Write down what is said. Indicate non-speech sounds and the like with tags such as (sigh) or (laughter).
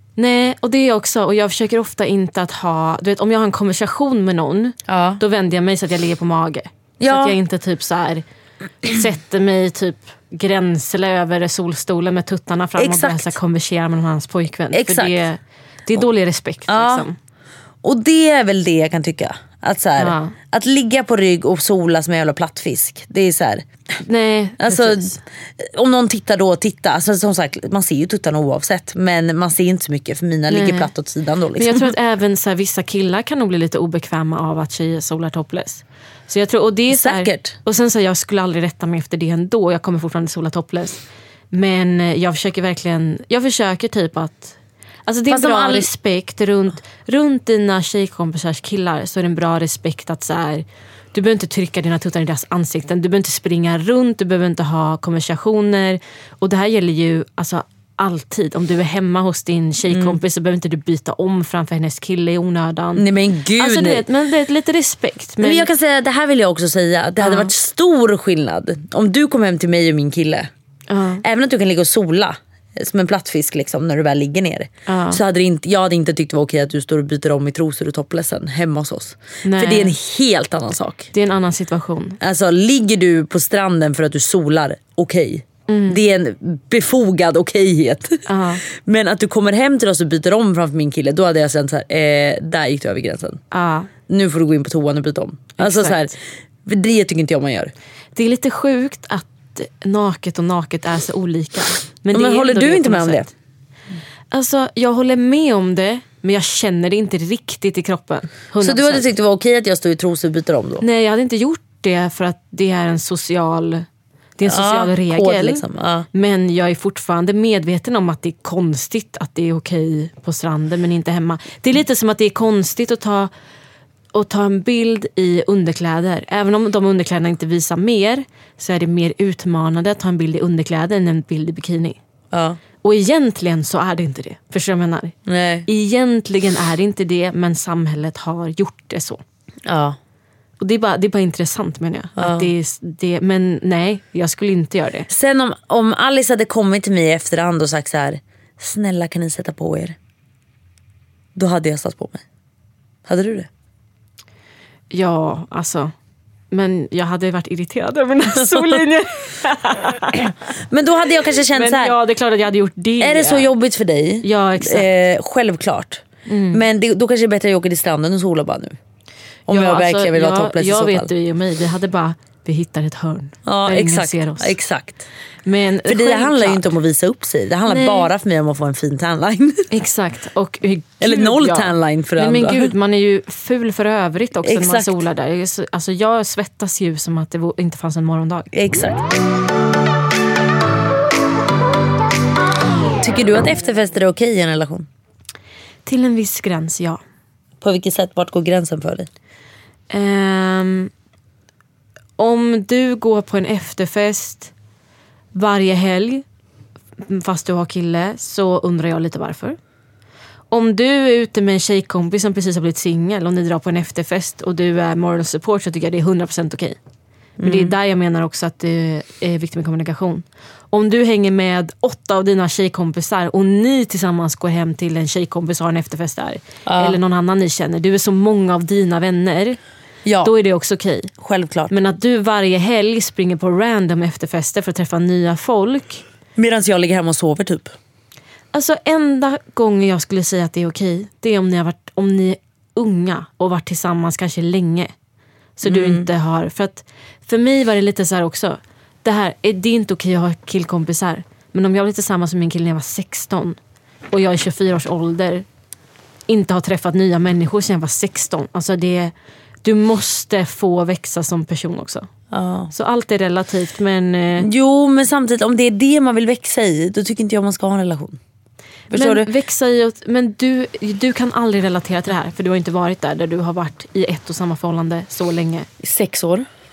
Nej, och det är jag också. Och jag försöker ofta inte att ha... Du vet, om jag har en konversation med någon, då vänder jag mig så att jag ligger på mage. Så Ja. att jag inte typ så här, sätter mig typ gränsle över solstolen med tuttarna fram och börjar Exakt. så här konversera med hans pojkvän. För Exakt. det, det är dålig respekt. Ja. Liksom. Och det är väl det jag kan tycka. Att, så här, Ja. att ligga på rygg och sola som en jävla plattfisk. Det är så här, Nej, alltså, precis. om någon tittar då, titta. Alltså, som sagt, man ser ju tuttarna oavsett. Men man ser inte så mycket för mina Nej. ligger platt åt sidan då. Liksom. Men jag tror att även så här, vissa killar kan nog bli lite obekväma av att tjejer solar topless. Så jag tror, och det är så här, Säkert. Och sen så här, jag skulle aldrig rätta mig efter det ändå. Jag kommer fortfarande sola topless. Men eh, jag försöker verkligen, jag försöker typ att Alltså det är Fast en om bra all- respekt runt, runt dina tjejkompisars killar så är det en bra respekt att så här, du behöver inte trycka dina tuttar i deras ansikten. Du behöver inte springa runt, du behöver inte ha konversationer. Och det här gäller ju alltså, alltid. Om du är hemma hos din tjejkompis så behöver inte du byta om framför hennes kille i onödan. Nej men gud. alltså, du nej. vet, men det är lite respekt. Men, Men, jag kan säga, det här vill jag också säga. Det hade Ja. varit stor skillnad om du kom hem till mig och min kille. Ja. Även att du kan ligga och sola. som en plattfisk liksom, när du väl ligger ner. Ja. Så hade det inte, jag hade inte tyckt det var okej att du står och byter om i trosor och topplessen hemma hos oss. Nej. För det är en helt annan sak. Det är en annan situation. Alltså ligger du på stranden för att du solar, okej. Mm. Det är en befogad okejhet. (laughs) Men att du kommer hem till oss och byter om framför min kille, då hade jag känt så här, eh, där gick du över gränsen. Ja. Nu får du gå in på toan och byta om. Alltså, så här, för det tycker inte jag man gör. Det är lite sjukt att naket och naket är så olika. Men, det är håller ändå du det inte på med något om det? sätt. Alltså, jag håller med om det, men jag känner det inte riktigt i kroppen. Så du 100%. hade tyckt det var okej att jag står i trosor och byter om då? Nej, jag hade inte gjort det för att det är en social, det är en Ja, social kod regel. liksom, ja. Men jag är fortfarande medveten om att det är konstigt att det är okej på stranden men inte hemma. Det är lite som att det är konstigt att ta, att ta en bild i underkläder. Även om de underkläderna inte visar mer så är det mer utmanande att ta en bild i underkläder än en bild i bikini. Ja. Och egentligen så är det inte det. Förstår du vad jag menar? Nej. Egentligen är det inte det, men samhället har gjort det så. Ja. Och det, är bara, det är bara intressant menar jag. Att det är, s- det, men nej, jag skulle inte göra det. Sen om, om Alice hade kommit till mig i efterhand och sagt så här, snälla kan ni sätta på er? Då hade jag satt på mig. Hade du det? Ja, alltså. Men jag hade varit irriterad (laughs) över mina sollinjer. Men då hade jag kanske känt men så här, ja, det är klart att jag hade gjort det. är det så jobbigt för dig? Ja, exakt. Eh, självklart. Men det, då kanske det är bättre att jag åker till stranden och solar bara nu. Om Ja, jag alltså, verkligen vill ha jag- topless i Jag så vet fall. du och mig, vi hade bara, vi hittar ett hörn. Ja, där ingen exakt. ser oss. exakt. Men För det handlar ju självklart. inte om att visa upp sig. Det handlar Nej. bara för mig om att få en fin (laughs) tanline. Exakt. Och, eh, gud, Eller noll ja. tanline för Nej, andra. Men gud, man är ju ful för övrigt också när man Exakt. solar där. Jag är så- Alltså, jag svettas ju som att det vo- inte fanns en morgondag. (laughs) Exakt. Tycker du att efterfester är okej i en relation? Till en viss gräns, ja. På vilket sätt, vart går gränsen för dig? Ehm, om du går på en efterfest varje helg fast du har kille så undrar jag lite varför. Om du är ute med en tjejkompis som precis har blivit singel och ni drar på en efterfest och du är moral support så tycker jag det är 100% okej. Men det är där jag menar också att det är viktigt med kommunikation. Om du hänger med åtta av dina tjejkompisar och ni tillsammans går hem till en tjejkompis och har en efterfest där. Eller någon annan ni känner. Du är så många av dina vänner. Ja. Då är det också okej. Självklart. Men att du varje helg springer på random efterfester för att träffa nya folk. Medan jag ligger hemma och sover typ. Alltså enda gången jag skulle säga att det är okej, det är om ni, har varit, om ni är unga och varit tillsammans kanske länge. Så du inte har... För, att, för mig var det lite så här också. Det, här, eh, det är inte okej att ha killkompisar. Men om jag blev tillsammans med min kille när jag var 16 och jag är 24 års ålder inte har träffat nya människor sedan jag var 16. Alltså det, du måste få växa som person också. Så allt är relativt. Men, eh, Jo men samtidigt om det är det man vill växa i då tycker inte jag man ska ha en relation. Förstår men du? Växa i åt, men du, du kan aldrig relatera till det här. För du har inte varit där, där du har varit i ett och samma förhållande så länge. Sex år,